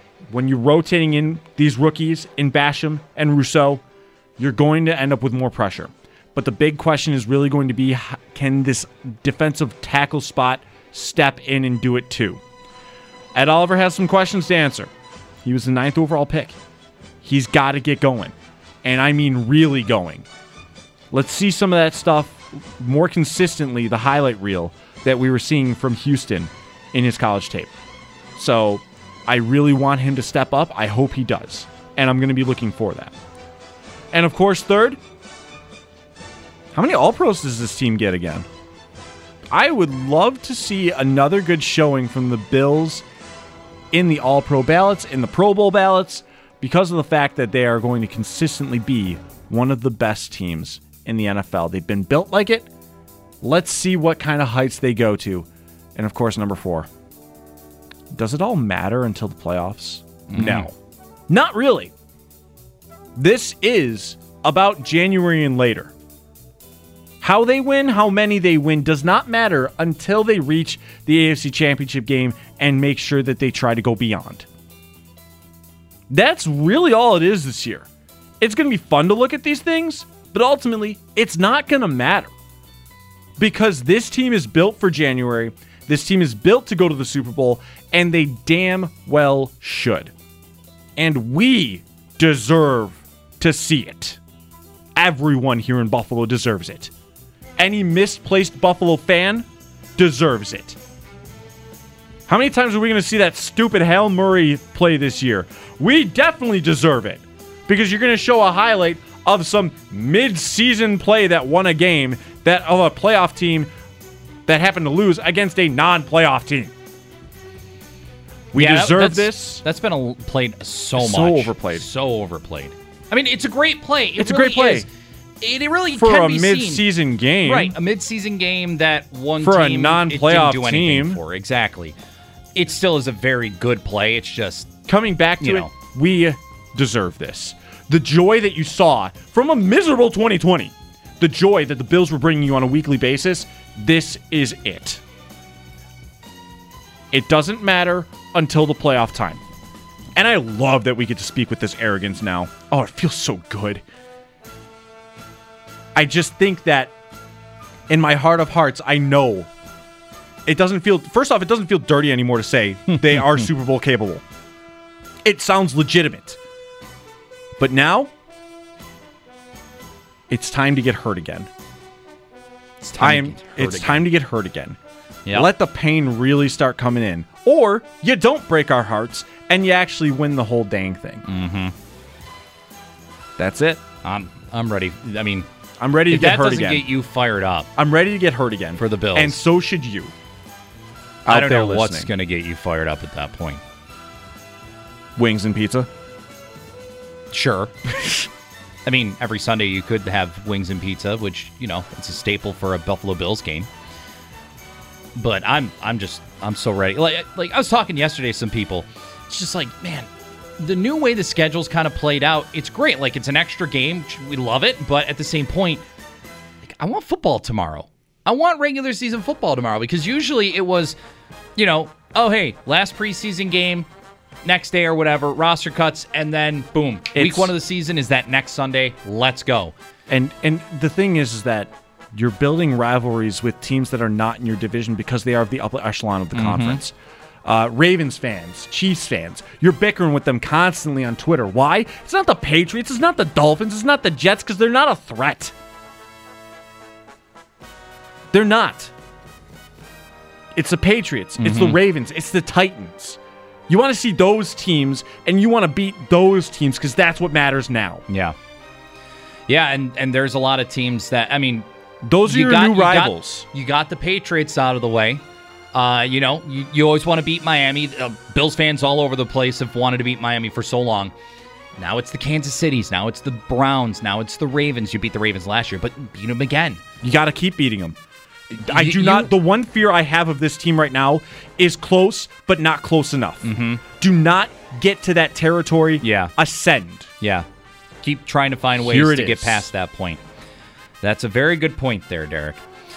when you're rotating in these rookies in Basham and Rousseau, you're going to end up with more pressure. But the big question is really going to be can this defensive tackle spot step in and do it too? Ed Oliver has some questions to answer. He was the ninth overall pick. He's got to get going. And I mean, really going. Let's see some of that stuff more consistently, the highlight reel that we were seeing from Houston in his college tape. So I really want him to step up. I hope he does. And I'm going to be looking for that. And of course, third, how many All Pros does this team get again? I would love to see another good showing from the Bills in the All Pro ballots, in the Pro Bowl ballots, because of the fact that they are going to consistently be one of the best teams in the NFL. They've been built like it. Let's see what kind of heights they go to. And of course, number four. Does it all matter until the playoffs? Mm. No. Not really. This is about January and later. How they win, how many they win, does not matter until they reach the AFC Championship game and make sure that they try to go beyond. That's really all it is this year. It's going to be fun to look at these things, but ultimately, it's not going to matter because this team is built for January. This team is built to go to the Super Bowl, and they damn well should. And we deserve to see it. Everyone here in Buffalo deserves it. Any misplaced Buffalo fan deserves it. How many times are we going to see that stupid Hail Murray play this year? We definitely deserve it because you're going to show a highlight of some mid-season play that won a game that of a playoff team that happened to lose against a non-playoff team. We Yeah, deserve that's- this. That's been a, played so much. So overplayed. So overplayed. I mean, it's a great play. It It's a great play. is. It, it really for can a be mid-season game. Right, a mid-season game that one For a team it non-playoff do team. for exactly. It still is a very good play. It's just Coming back to You it, know. we deserve this. The joy that you saw from a miserable 2020, the joy that the Bills were bringing you on a weekly basis, this is it. It doesn't matter until the playoff time. And I love that we get to speak with this arrogance now. Oh, it feels so good. I just think that in my heart of hearts, I know it doesn't feel, first off, it doesn't feel dirty anymore to say they are Super Bowl capable. It sounds legitimate. But now, it's time to get hurt again. it's time. am. to get hurt It's again. time to get hurt again. Yep. Let the pain really start coming in, or you don't break our hearts and you actually win the whole dang thing. Mm-hmm. That's it. I'm I'm ready. I mean, I'm ready to if get that hurt doesn't again. get you fired up, I'm ready to get hurt again For the Bills. and so should you. I don't there know what's going to get you fired up at that point. Wings and pizza. Sure. I mean, every Sunday you could have wings and pizza, which you know it's a staple for a Buffalo Bills game. But I'm I'm just I'm so ready. Like like I was talking yesterday to some people. It's just like man, the new way the schedule's kind of played out. It's great. Like it's an extra game. We love it. But at the same point, like I want football tomorrow. I want regular season football tomorrow because usually it was, you know, oh hey, last preseason game, next day or whatever, roster cuts, and then boom, week one of the season is that next Sunday. Let's go. And and the thing is, is that you're building rivalries with teams that are not in your division because they are of the upper echelon of the Mm-hmm. conference. Uh, Ravens fans, Chiefs fans, you're bickering with them constantly on Twitter. Why? It's not the Patriots, it's not the Dolphins, it's not the Jets because they're not a threat. They're not. It's the Patriots, it's Mm-hmm. the Ravens, it's the Titans. You want to see those teams and you want to beat those teams because that's what matters now. Yeah. Yeah, and and there's a lot of teams that I mean, Those are you your got- new you got- rivals. you got the Patriots out of the way. Uh, you know, you, you always want to beat Miami. Uh, Bills fans all over the place have wanted to beat Miami for so long. Now it's the Kansas Cities. Now it's the Browns. Now it's the Ravens. You beat the Ravens last year, but beat them again. You got to keep beating them. I do you- not. The one fear I have of this team right now is close, but not close enough. Mm-hmm. Do not get to that territory. Yeah. Ascend. Yeah. Keep trying to find ways to get past that point. That's a very good point there, Derek.